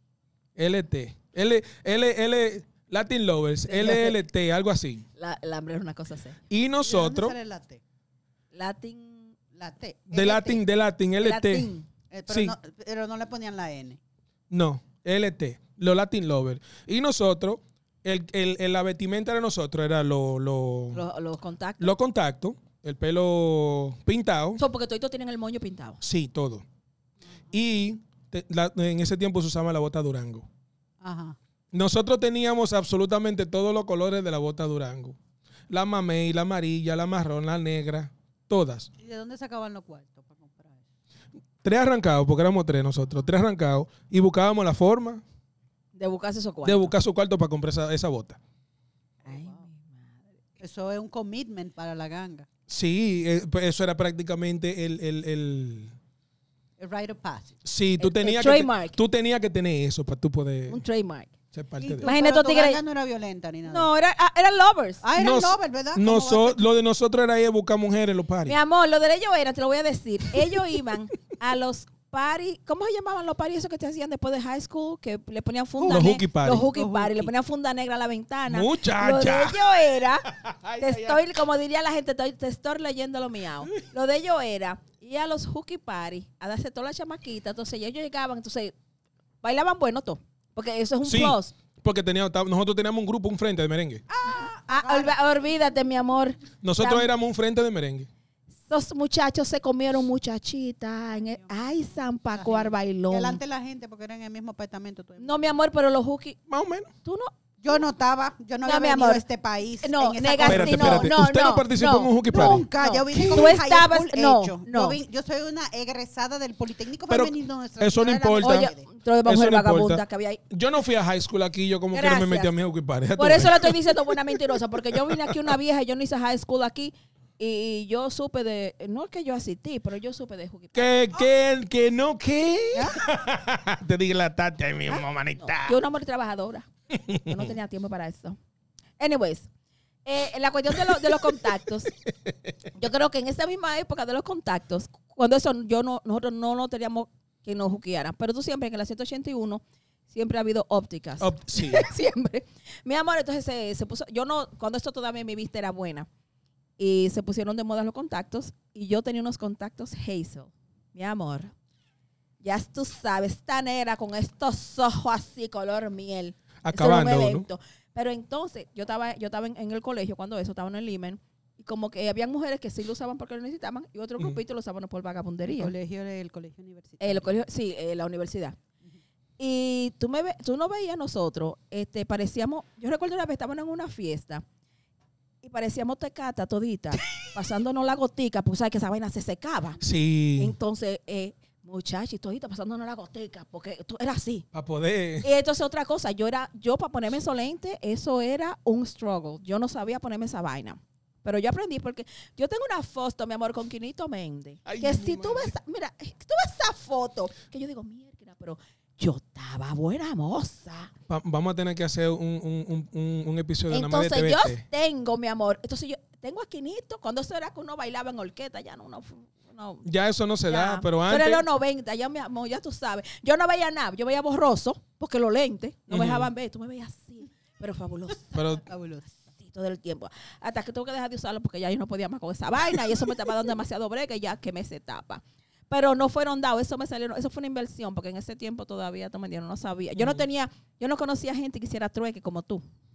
LT. L, L, L, Latin Lovers. LLT, algo así. La, el hambre es una cosa así. Y ¿De dónde nosotros, sale la T? Latin. La T. de Latin, de Latin, LT. Latin. Eh, pero, sí. no, pero no le ponían la N. No, LT, los Latin Lovers. Y nosotros, el, el- el- la vestimenta de nosotros era lo, lo, lo, Los, los contactos. contacto, el pelo pintado. So, porque todos tienen el moño pintado. Sí, todo. Y te- la- en ese tiempo se usaba la bota Durango. Ajá. Nosotros teníamos absolutamente todos los colores de la bota Durango. La mamey, la amarilla, la marrón, la negra, todas. ¿Y de dónde sacaban los cuartos para comprar eso? Tres arrancados, porque éramos tres nosotros, tres arrancados, y buscábamos la forma De buscarse esos cuartos. de buscar su cuarto para comprar esa- esa bota. Ay, mi madre. Eso es un commitment para la ganga. Sí, eh, pues eso era prácticamente el... el- el- El rite of passage. sí, tú El- el tenías, que, te- trademark. tú tenías que tener eso para tú poder Un pues, trademark. ser Y parte tú, de Imagínate pero tú, tu tigre- ganga no era violenta ni nada. No, era- ah, eran lovers. Ah, era Nos- el Nobel, ¿verdad? ¿Cómo va a Noso- ser? Lo de nosotros era ir a buscar mujeres en los Mi paris. amor, lo de ellos era, te lo voy a decir. Ellos iban a los party, ¿cómo se llamaban los parties esos que te hacían después de high school? Que le ponían funda Uh, Los ne- hookie party. Los hookie Los party, le hookie. ponían funda negra a la ventana. Lo de ¡Muchacha! ellos era Ay, te ay, ay. estoy, como diría la gente, estoy- te estoy leyendo lo miau. Lo de ellos era ir a los hooky party a darse toda la chamaquita. Entonces ellos llegaban, entonces bailaban bueno todo. Porque eso es un Sí. plus. Porque teníamos, nosotros teníamos un grupo, un frente de merengue. Ah, olvi- olvídate, mi amor. Nosotros tam- éramos un frente de merengue. Esos muchachos se comieron muchachitas. en el- ay, San Paco Arbailón. Delante de la gente porque era en el mismo apartamento. todo el mundo. No, mi amor, pero los hooky. Más o menos. Tú no. Yo no estaba, yo no, No, había mi venido amor. a este país. No, en esa negas- cosa. Espérate, no, espérate. no, ¿Usted no, no, participó no. en un hookie party? Nunca, No. yo vine Tú con un high estabas- school no, hecho. no. Yo, vin- yo soy una egresada del Politécnico Pero Femenino. de eso no Nuestra Señora de la importa. Oye, Ahorita. Mercedes. otra Eso mujer no vagabunda importa. que había ahí. Yo no fui a high school aquí, yo como quiera me Gracias. metí a mi hookie party. Ya tú Por eso le ves. estoy diciendo buena mentira, mentirosa, porque yo vine aquí una vieja, yo no hice high school aquí y yo supe de, no es que yo asistí, pero yo supe de Juki. Que, que, que no, que. Te dilataste ahí mismo, manita. Ah, Yo una mujer trabajadora, yo no tenía tiempo para eso. Anyways, eh, en la cuestión de, lo- de los contactos, yo creo que en esa misma época de los contactos, cuando eso yo no, nosotros no, no teníamos que nos juquearan, pero tú siempre en la 181 siempre ha habido ópticas. Oh, sí. siempre. Mi amor, entonces se, se puso, yo no, cuando esto todavía mi vista era buena, y se pusieron de moda los contactos, y yo tenía unos contactos Hazel. Mi amor, ya tú sabes, tan era con estos ojos así, color miel. Eso era Acabando. un ¿no? evento. Pero entonces, yo estaba, yo estaba en, en el colegio cuando eso, estaba en el Limen, y como que habían mujeres que sí lo usaban porque lo necesitaban, y otro Ujú. grupito lo usaban por El vagabundería. colegio, el colegio universitario. Eh, el colegio- sí, eh, la universidad. Y tú me ve- tú no veías nosotros, este, parecíamos, yo recuerdo una vez estábamos en una fiesta y parecíamos tecata todita, pasándonos la gotica, pues sabes que esa vaina se secaba. Sí. Entonces, eh, muchachos, todita pasándonos la gotica, porque tú era así. Para poder. Y entonces otra cosa, yo era, yo para ponerme solente, eso era un struggle. Yo no sabía ponerme esa vaina. Pero yo aprendí porque yo tengo una foto, mi amor, con Quinito Méndez. Ay, que mi si tú madre. ves, mira, eh, tú ves esa foto, que yo digo, mierda, pero yo estaba buena moza. Va- vamos a tener que hacer un, un, un, un, un episodio nada más de Entonces yo TVT. tengo, mi amor, entonces yo tengo a Quinito, cuando eso era que uno bailaba en orquesta, ya no, no, no Ya eso no se da, ya. pero Eso antes. era los 90, ya, mi amor, ya tú sabes. Yo no veía nada, yo veía borroso, porque los lentes no me Ujú. dejaban ver, tú me veías así, pero fabuloso. Pero Fabuloso. así todo el tiempo. Hasta que tuve que dejar de usarlo porque ya yo no podía más con esa vaina y eso me estaba dando demasiado brega y ya que me se tapa. Pero no fueron dados, eso me salieron, eso fue una inversión porque en ese tiempo todavía tú me entiendes, no sabía. Yo no Ujú. tenía, yo no conocía gente que hiciera trueque como tú,